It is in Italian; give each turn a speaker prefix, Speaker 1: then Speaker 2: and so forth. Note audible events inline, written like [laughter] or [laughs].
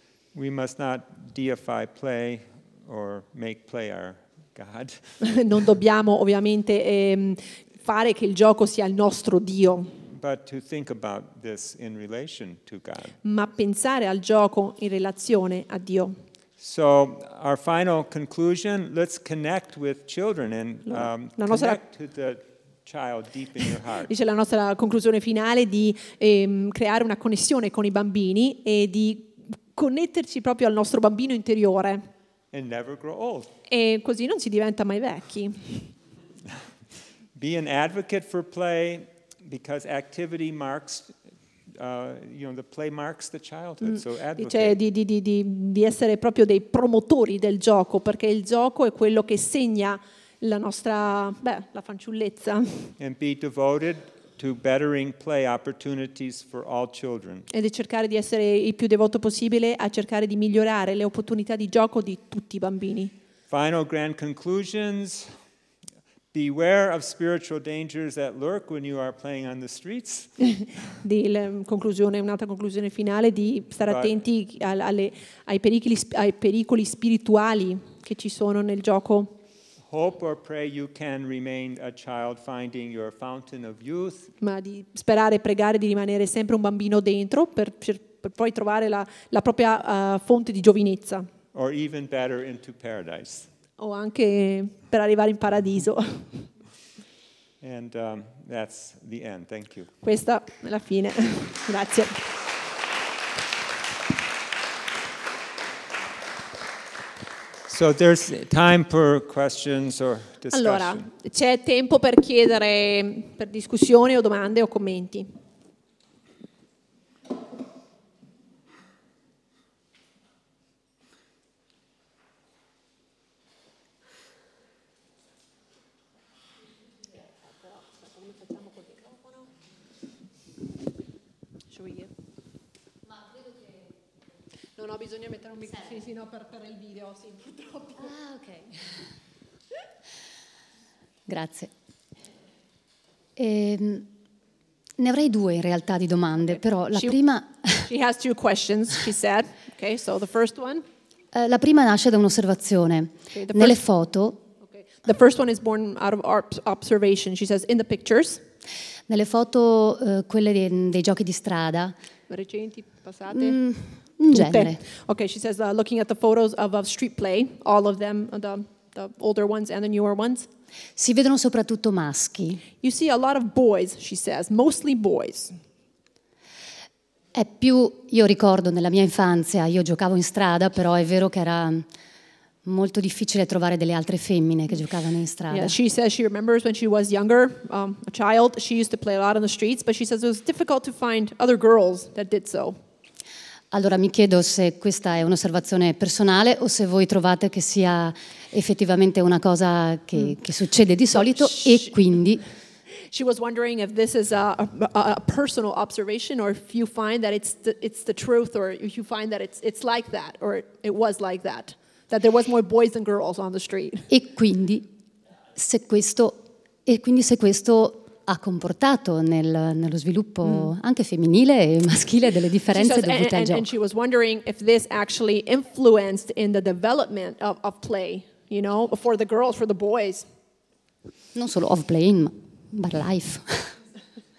Speaker 1: We must not deify play or make play our. [laughs]
Speaker 2: non dobbiamo ovviamente ehm, fare che il gioco sia il nostro Dio, ma pensare al gioco in relazione a Dio.
Speaker 1: So, our final conclusion let's connect with children and um,
Speaker 2: La nostra-
Speaker 1: connect to the.
Speaker 2: Dice la nostra conclusione finale di ehm, creare una connessione con i bambini e di connetterci proprio al nostro bambino interiore
Speaker 1: and never grow old.
Speaker 2: e così non si diventa mai vecchi.
Speaker 1: Be an advocate for play because activity marks, uh, you know, the play marks the childhood. So
Speaker 2: Dice
Speaker 1: advocate.
Speaker 2: di, di- di- di- di essere proprio dei promotori del gioco perché il gioco è quello che segna la nostra, beh, la fanciullezza.
Speaker 1: And be devoted to bettering play opportunities for all children.
Speaker 2: ed è cercare di essere il più devoto possibile a cercare di migliorare le opportunità di gioco di tutti i bambini.
Speaker 1: Final grand conclusions. Beware of spiritual dangers that lurk when you are playing on the streets. [laughs]
Speaker 2: Di, le- conclusione, un'altra conclusione finale di stare attenti al- alle- ai, pericoli, ai pericoli spirituali che ci sono nel gioco.
Speaker 1: Hope or pray you can remain a child finding your fountain of youth
Speaker 2: ma di sperare e pregare di rimanere sempre un bambino dentro per, per- per poi trovare la, la propria eh, fonte di giovinezza
Speaker 1: or even better into paradise.
Speaker 2: o anche per arrivare in paradiso.
Speaker 1: And um, that's the end. Thank you.
Speaker 2: Questa è la fine. [laughs] Grazie.
Speaker 1: So there's time for questions or discussion.
Speaker 2: Allora, c'è tempo per chiedere per discussioni o domande o commenti. Non ho bisogno di mettere un microfono, sì, no, per, per il video, sì, [laughs] purtroppo.
Speaker 3: Ah, ok. Grazie. Ehm, ne avrei due in realtà di domande, però la
Speaker 2: Ci-
Speaker 3: prima, [laughs]
Speaker 2: She has two questions, she said. Okay, so the first one.
Speaker 3: eh, la prima nasce da un'osservazione.
Speaker 2: Okay, the
Speaker 3: Nelle
Speaker 2: first-
Speaker 3: foto,
Speaker 2: Okay. The first one is born out of observation. She says, in the pictures,
Speaker 3: nelle foto eh, quelle dei, dei giochi di strada,
Speaker 2: recenti, passate,
Speaker 3: mm, in genere,
Speaker 2: Okay, she says, uh, looking at the photos of, of street play, all of them, uh, the, the older ones and the newer ones,
Speaker 3: si vedono soprattutto maschi.
Speaker 2: you see a lot of boys, she says, mostly boys.
Speaker 3: È più, io ricordo nella mia infanzia, io giocavo in strada, però è vero che era molto difficile trovare delle altre femmine che giocavano in strada.
Speaker 2: Yeah, she says she remembers when she was younger, um, a child, she used to play a lot on the streets, but she says it was difficult to find other girls that did so.
Speaker 3: Allora mi chiedo se questa è un'osservazione personale o se voi trovate che sia effettivamente una cosa che, che succede di solito e quindi
Speaker 2: She was wondering if this is a, a, a personal observation or if you find that it's the, it's the truth or if you find that it's, it's like that or it was like that, that there was more boys than girls on the street.
Speaker 3: E quindi se questo, e quindi se questo ha comportato nel- nello sviluppo anche femminile e maschile delle differenze
Speaker 2: says, and,
Speaker 3: dovute al gioco.
Speaker 2: and she was wondering if this actually influenced in the development of, of play, you know, for the girls, for the boys.
Speaker 3: Non solo off playing, ma but life. [laughs]